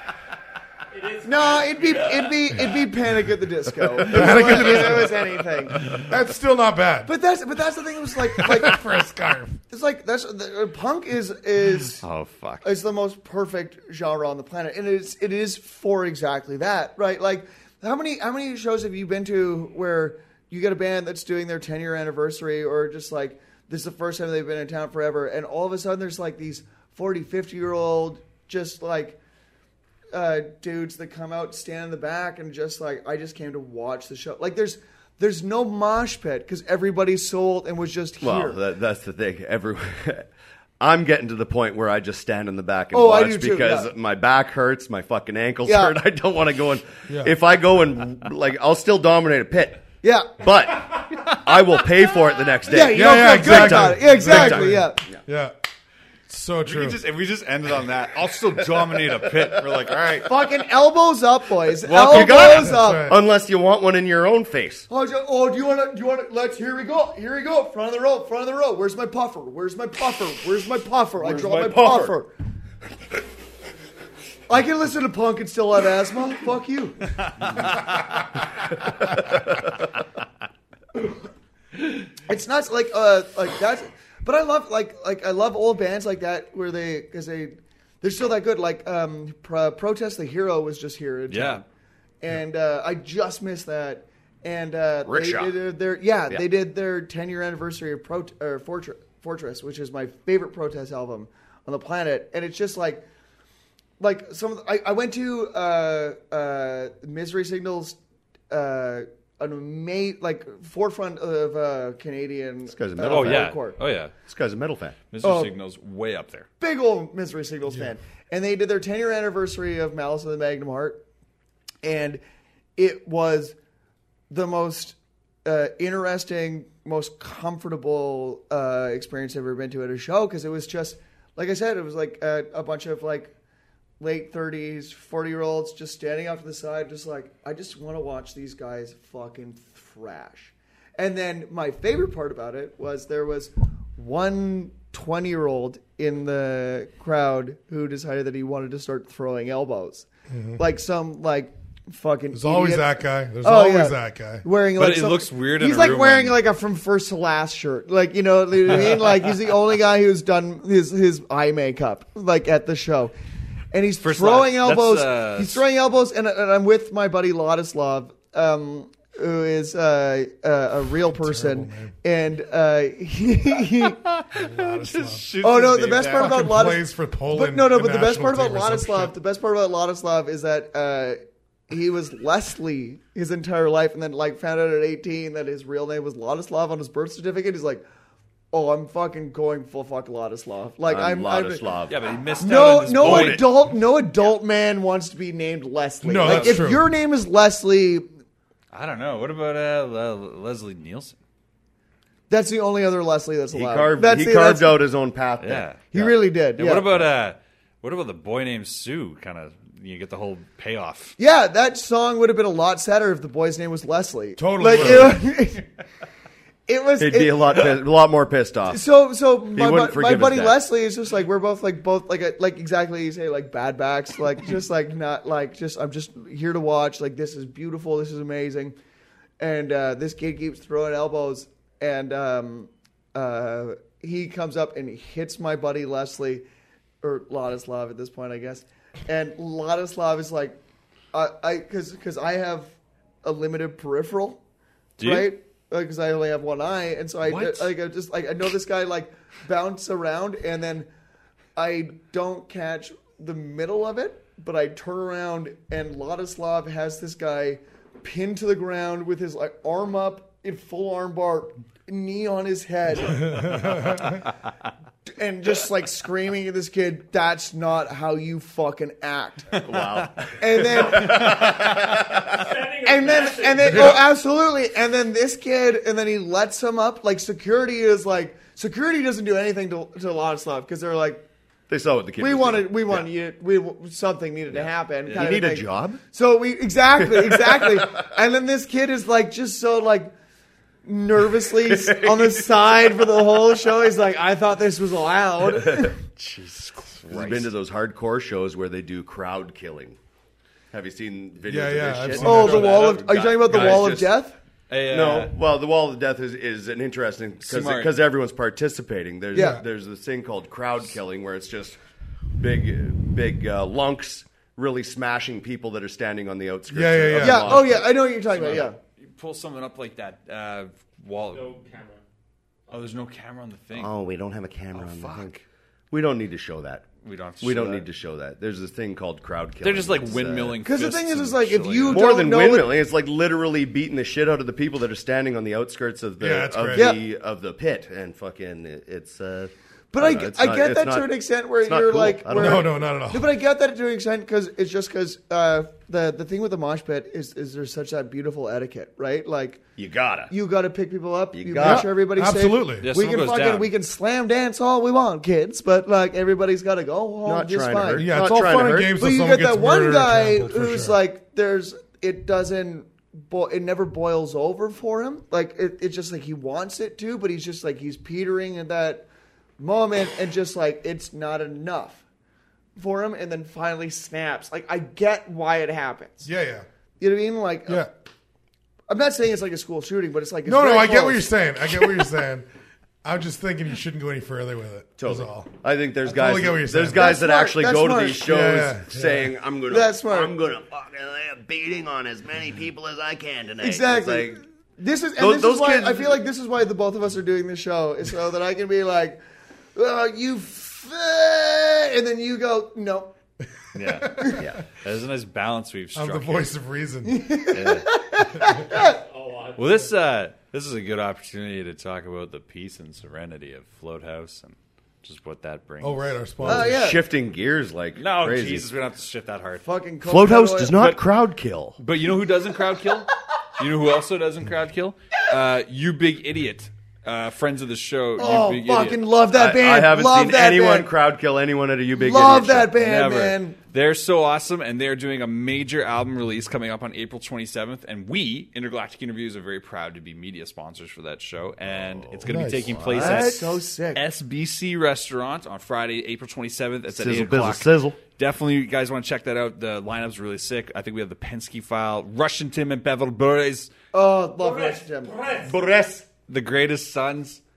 It is. No, it'd be it'd be it'd be Panic at the Disco. If at the there was anything. That's still not bad. But that's but that's the thing. It was like like for a scarf. it's like that's the, uh, punk is is Oh fuck! is the most perfect genre on the planet, and it's it is for exactly that, right? Like, how many how many shows have you been to where you get a band that's doing their ten year anniversary, or just like this is the first time they've been in town forever, and all of a sudden there's like these 40, 50 year old just like uh, dudes that come out, stand in the back, and just like I just came to watch the show. Like, there's there's no mosh pit because everybody's sold and was just here. Well, that, that's the thing. Every, I'm getting to the point where I just stand in the back and Oh, I watch do too, because yeah. my back hurts, my fucking ankles Yeah. hurt. I don't want to go and Yeah. if I go and like I'll still dominate a pit, yeah. but I will pay for it the next day. Yeah, you Yeah, don't yeah, feel good about exactly. it. Yeah, exactly. Big Yeah. time. Yeah. So We true. could just, if we just ended on that, I'll still dominate a pit. We're like, all right, Fucking elbows up, boys. Well, you got it. elbows up. That's right. Unless you want one in your own face. Oh, jo- oh, do you want to? Do you want to? Let's. Here we go. Here we go. Front of the row. Front of the row. Where's my puffer? Where's my puffer? Where's my puffer? I draw my, my puffer. puffer? I can listen to punk and still have asthma. Fuck you. it's not like uh like that's but i love like like i love old bands like that where they because they they're still that good like um Pro- protest the hero was just here in town. and uh i just missed that and uh Rickshaw. they did their yeah, Yeah. they did their 10 year anniversary of Pro- or fortress fortress which is my favorite protest album on the planet and it's just like like some of the, I, I went to uh uh misery signals uh an amazing like forefront of uh Canadian this guy's a uh, metal Oh fan. yeah, hardcore. oh yeah. This guy's a metal fan. Mr. Oh. Signal's way up there. big old misery signals fan and they did their 10 year anniversary of Malice of the Magnum Heart and it was the most uh, interesting, most comfortable uh, experience I've ever been to at a show because it was just, like I said, it was like a, a bunch of like late 30s, 40 year olds just standing off to the side, just like, I just want to watch these guys fucking thrash. And then my favorite part about it was there was one 20 year old in the crowd who decided that he wanted to start throwing elbows. Like some, like, fucking. There's Mm-hmm. always idiot that guy. There's Oh, always yeah. that guy. wearing But like it some- looks weird in He's a like room wearing when- like a from first to last shirt. Like you know, you know what I mean? Like he's the only guy who's done his his eye makeup like at the show. And he's First throwing last. That's, elbows. uh, He's throwing elbows, and, and I'm with my buddy Ladislav, um, who is uh, uh, a real person. and uh, he, he, oh Oh no, the best part about Fucking Ladislav plays for Poland. but no, no. the But the best national part about team or some Ladislav, shit. the best part about Ladislav is that uh, he was Leslie his entire life, and then like found out at eighteen that his real name was Ladislav on his birth certificate. He's like, oh, I'm fucking going full fuck Ladislav. Like I'm, I'm I'm, Ladislav. Yeah, but he missed out no, on his no boy. adult, no adult man wants to be named Leslie. No, like that's if true. your name is Leslie, I don't know. What about uh, Le- Leslie Nielsen? that's the only other Leslie that's He allowed. carved, that's he the- carved that's- out his own path. Yeah. There. He really did. And Yeah. What about uh, what about the boy named Sue? Kind of, you get the whole payoff. Yeah, that song would have been a lot sadder if the boy's name was Leslie. Totally Like, would. it, it was. He'd it- be a lot, pi- a lot more pissed off. So, so my, wouldn't bu- forgive my his buddy dad. Leslie is just like we're both like both like a, like exactly you say like bad backs like just like not like just I'm just here to watch like this is beautiful this is amazing, and uh, this kid keeps throwing elbows and um, uh, he comes up and hits my buddy Leslie or Ladislav at this point I guess, and Ladislav is like, I I because because I have a limited peripheral you? right? Because I only have one eye, and so I What? like I just like I know this guy like bounce around, and then I don't catch the middle of it, but I turn around and Ladislav has this guy pinned to the ground with his like arm up in full arm bar, knee on his head. And just like screaming at this kid, that's not how you fucking act. Wow. And then Sending a and then message. and then oh absolutely and then this kid and then he lets him up like security is like security doesn't do anything to to Ladislav because they're like They saw what the kid we was wanted doing. we wanted you we w- something needed to happen kind of need a thing. job? so we exactly exactly and then this kid is like just so like nervously s- on the side for the whole show he's like I thought this was allowed You've been to those hardcore shows where they do crowd killing. Have you seen videos Yeah, of yeah, this I've shit? seen oh that. the wall of Guy- are you talking about the guys wall of just- death Hey, uh, No, well, the wall of death is, is an interesting Smart. because everyone's participating. There's Yeah. there's this thing called crowd killing where it's just big big uh, lunks really smashing people that are standing on the outskirts. Yeah, yeah, of the yeah mosh oh pit. yeah I know what you're talking about yeah you pull something up like that. Uh, wall. No camera. Oh, there's no camera on the thing. Oh, we don't have a camera on the thing. We don't need to show that. We don't. Have to We show don't that. need to show that. There's this thing called crowd killing. They're just like It's, uh, windmilling. because the fists thing is and is like shit if you more don't than know what- windmilling, it's like literally beating the shit out of the people that are standing on the outskirts of the Yeah, that's of great. the of the pit, and fucking it- it's. Uh, But I, don't know, get- it's I not- get it's that not- to an extent where it's not you're cool. like, I don't where- know. No, no, not at all. but I get that to an extent because it's just because uh, the the thing with the mosh pit is is there's such that beautiful etiquette, right? Like you gotta. you got to pick people up, you, gotta- make sure everybody's Absolutely. safe. Yeah, we someone can goes fucking down. we can slam dance all we want, kids, but like everybody's got to go home Not just trying to fine. hurt. Yeah, Not it's all trying to fun and hurt. games. But till you someone get that gets one murdered or guy trampled, for who's sure. like, there's it doesn't. Bo- it never boils over for him. Like it, it's just like he wants it to, but he's just like he's petering in that moment, and just like it's not enough for him, and then finally snaps. Like I get why it happens. Yeah, yeah, You know what I mean? Like yeah. I'm not saying it's like a school shooting, but it's like it's No, no, very I get what close. you're saying. I get what you're saying. I'm just thinking you shouldn't go any further with it. That's all. I think there's guys. totally get what you're there's saying. guys That's that smart. actually That's go smart. to these shows Yeah, yeah, yeah. saying, "I'm gonna, That's smart. I'm gonna fucking lay a beating on as many people as I can tonight." It's Exactly. like- this is and Those- this those is why kids- I feel like this is why the both of us are doing this show is so that I can be like, oh, you, f-, and then you go, no, Yeah, yeah. There's a nice balance we've I'm struck. the here. voice of reason. Oh, I- Well, this uh, this is a good opportunity to talk about the peace and serenity of Float House and just what that brings. Oh, right, our oh sponsor. yeah, Shifting gears like No, crazy. Jesus, we don't have to shit that hard. fucking coconut Float House oil. does not crowd kill. But you know who doesn't crowd kill? you know who also doesn't crowd kill? Uh, you big idiot. Uh, friends of the show. Oh, you big fucking idiot. love that band. I, I haven't love seen that anyone band. crowd kill anyone at a U Big love Idiot show. that band, Never. man. They're so awesome, and they're doing a major album release coming up on April 27th. And we, Intergalactic Interviews, are very proud to be media sponsors for that show. And it's going to nice. be taking place at That's so sick. SBC Restaurant on Friday, April 27th. It's Sizzle, at 8 bizzle, o'clock. sizzle. Definitely, you guys want to check that out. The lineup's really sick. I think we have the Penske File, Russian Tim and Bevel Burris, Oh, love Press, Rush Jim. press. The Greatest Sons,